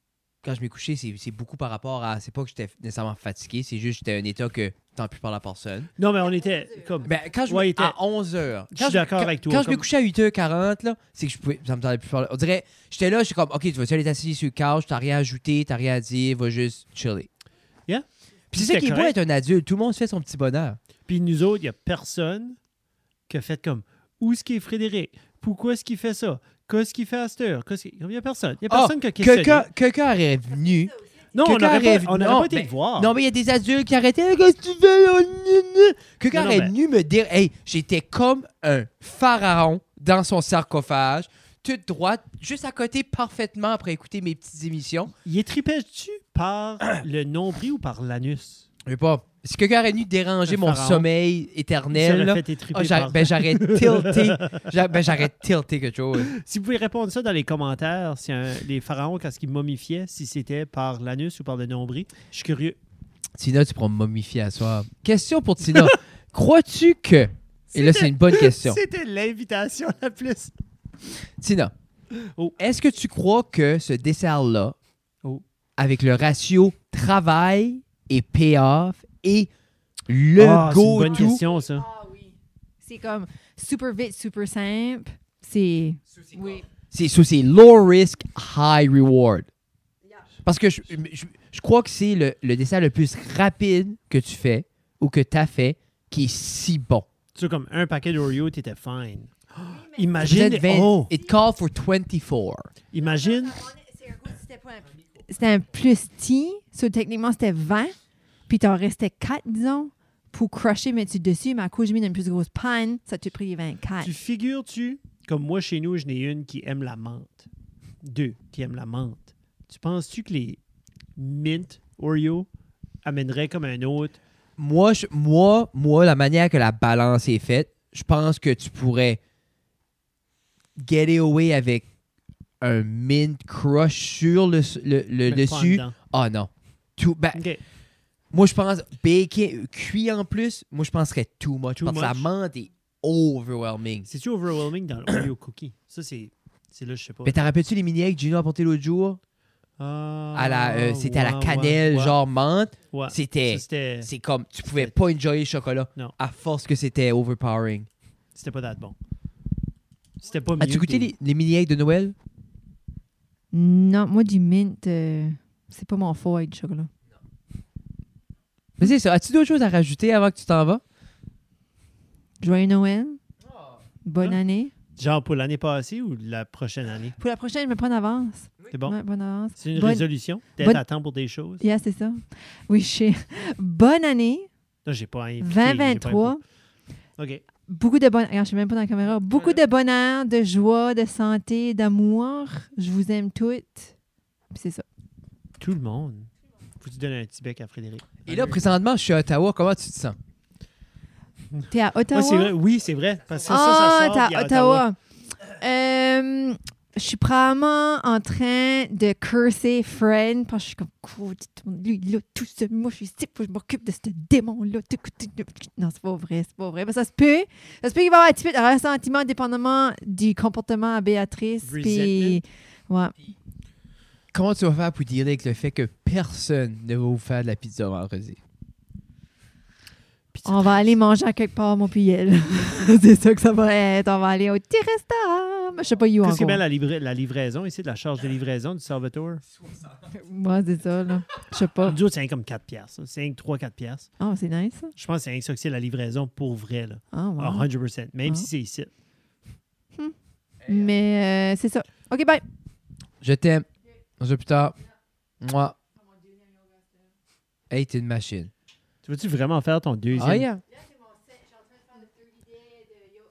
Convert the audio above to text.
Quand je m'ai couché, c'est c'est beaucoup par rapport à. C'est pas que j'étais nécessairement fatigué, c'est juste que j'étais un état que tant plus par la personne. Non, mais on était comme Ben, quand je me- Ouais, il était- à 11h. Je suis d'accord avec toi, Quand je me comme- couchais à 8h40, là, c'est que je pouvais, ça me tendait plus fort. On dirait, j'étais là, j'étais comme, OK, tu vas-tu aller t'assis sur le couch, t'as rien à ajouter, t'as rien à dire, va juste chiller. Yeah. Puis c'est ça C'était qui est beau correct. être un adulte, tout le monde se fait son petit bonheur. Puis nous autres, il n'y a personne qui a fait comme Où est-ce qu'il est Frédéric Pourquoi est-ce qu'il fait ça Qu'est-ce qu'il fait à cette heure Qu'est-ce qu'il- Il n'y a personne. Il n'y a personne qui a questionné. Ah, Quelqu'un quelqu'un aurait venu. Non, on quelqu'un n'aurait aurait pas, venu- on aurait non, pas été mais- le voir. Non, mais il y a des adultes qui arrêtaient, Hey, qu'est-ce que tu fais là? Gna, gna. Quelqu'un Non, non, aurait mais- venu me dire, hey, j'étais comme un pharaon dans son sarcophage, toute droite, juste à côté parfaitement après écouter mes petites émissions. Il est tripé-tu par le nombril ou par l'anus Je sais pas. Si quelqu'un aurait venu déranger Un mon pharaon. sommeil Il éternel, aurait là, fait étriper ah, j'aurais- par- ben j'aurais tilté. J'a- ben j'aurais tilté quelque chose. Si vous pouvez répondre ça dans les commentaires, si un- les pharaons, quand ils momifiaient, si c'était par l'anus ou par le nombril, je suis curieux. Tina, tu pourras me momifier à soir. Question pour Tina. Crois-tu que. Et là, c'est une bonne question. C'était l'invitation la plus. Tina, Oh. est-ce que tu crois que ce dessert-là, Oh. avec le ratio travail et payoff et le Ah, c'est une bonne go-to. question, ça. Ah oui. C'est comme super vite, super simple. C'est. Oui. C'est so, c'est low risk, high reward. Parce que je, je- je crois que c'est le, le dessert le plus rapide que tu fais ou que tu as fait qui est si bon. Tu sais, comme un paquet d'Oreo, t'étais fine. Vous Imagine, êtes 20 oh, It called for 24. imagine, C'était un plus petit. So, techniquement, c'était 20. Puis t'en restais 4, disons, pour crusher, mettre du dessus. Mais à cause, j'ai mis une plus grosse panne. Ça t'a pris les 24. tu figures-tu, comme moi chez nous, je n'ai une qui aime la menthe, deux qui aiment la menthe. Tu penses-tu que les mint Oreo amènerait comme un autre. Moi, je- moi, moi, la manière que la balance est faite, je pense que tu pourrais get away avec un mint crush sur le, le- le mais pas en dessus. dedans. Ah non. Tout, ben, OK. Moi, je pense, bacon, cuit en plus, moi, je penserais too much. Too parce que much. l'amande est overwhelming. C'est-tu overwhelming dans l'Oreo cookie? Ça, c'est. C'est là, je sais pas. Mais t'en rappelles-tu les mini que Gino a porté l'autre jour? Ah, À la, euh, c'était à la cannelle, genre menthe. genre. C'était, C'était c'est comme, tu pouvais pas enjoyer le chocolat. Non. À force que c'était overpowering. c'était pas that bon. C'était pas mieux. As-tu goûté que- les, les mini de Noël? Non, moi, du mint, euh, c'est pas mon fort avec du chocolat. Mais c'est ça. As-tu d'autres choses à rajouter avant que tu t'en vas? Joyeux Noël. Bonne Ah. année. Genre pour l'année passée ou la prochaine année? Pour la prochaine, je me prends d'avance. C'est bon? Ouais, bonne avance. C'est une Bonne- résolution? D'être bonne- à temps pour des choses? Yeah, c'est ça. Oui, je sais. Bonne année Là, j'ai pas impliqué, j'ai pas 2023. impliqué. OK. Beaucoup de bonheur. Regarde, je suis même pas dans la caméra. Beaucoup de bonheur, de joie, de santé, d'amour. Je vous aime toutes. Puis c'est ça. Tout le monde. Faut-tu donner un petit bec à Frédéric? Et là, présentement, je suis à Ottawa. Comment tu te sens? T'es à Ouais, Ottawa? c'est vrai. Oui, c'est vrai. Parce que ça, ça, Ah, sort, t'es à puis à Ottawa. Euh, je suis probablement en train de curser Fred parce que je suis comme, Quoi, dis-donc, lui, là, tout seul, moi, je suis ici, faut que je m'occupe de ce démon-là. Tout- tout- tout- tout. Non, c'est pas vrai, c'est pas vrai. Mais ça se peut. Ça se peut qu'il va y avoir un petit peu de ressentiment dépendamment du comportement à Béatrice. Puis, ouais. Comment tu vas faire pour dealer avec le fait que personne ne va vous faire de la pizza vendredi? On va aller manger à quelque part, mon piel. c'est ça que ça va être. On va aller au petit restaurant. Je sais pas, you Qu'est-ce que encore. bien la, livra- la livraison ici, de la charge de livraison du Salvatore? Moi, c'est ça, là. Je sais pas. Du autres, c'est rien comme 4 piastres. hein. C'est rien que 3, 4 piastres. Oh, c'est nice. ça. Je pense que c'est rien que ça que c'est la livraison pour vrai, là. Ah, ouais. Ah, 100%. Même Ah. si c'est ici. Mais euh, c'est ça. OK, bye. Je t'aime. On se voit plus tard. Moi. Hey, t'es une machine. Tu veux-tu vraiment faire ton deuxième? Ah, yeah.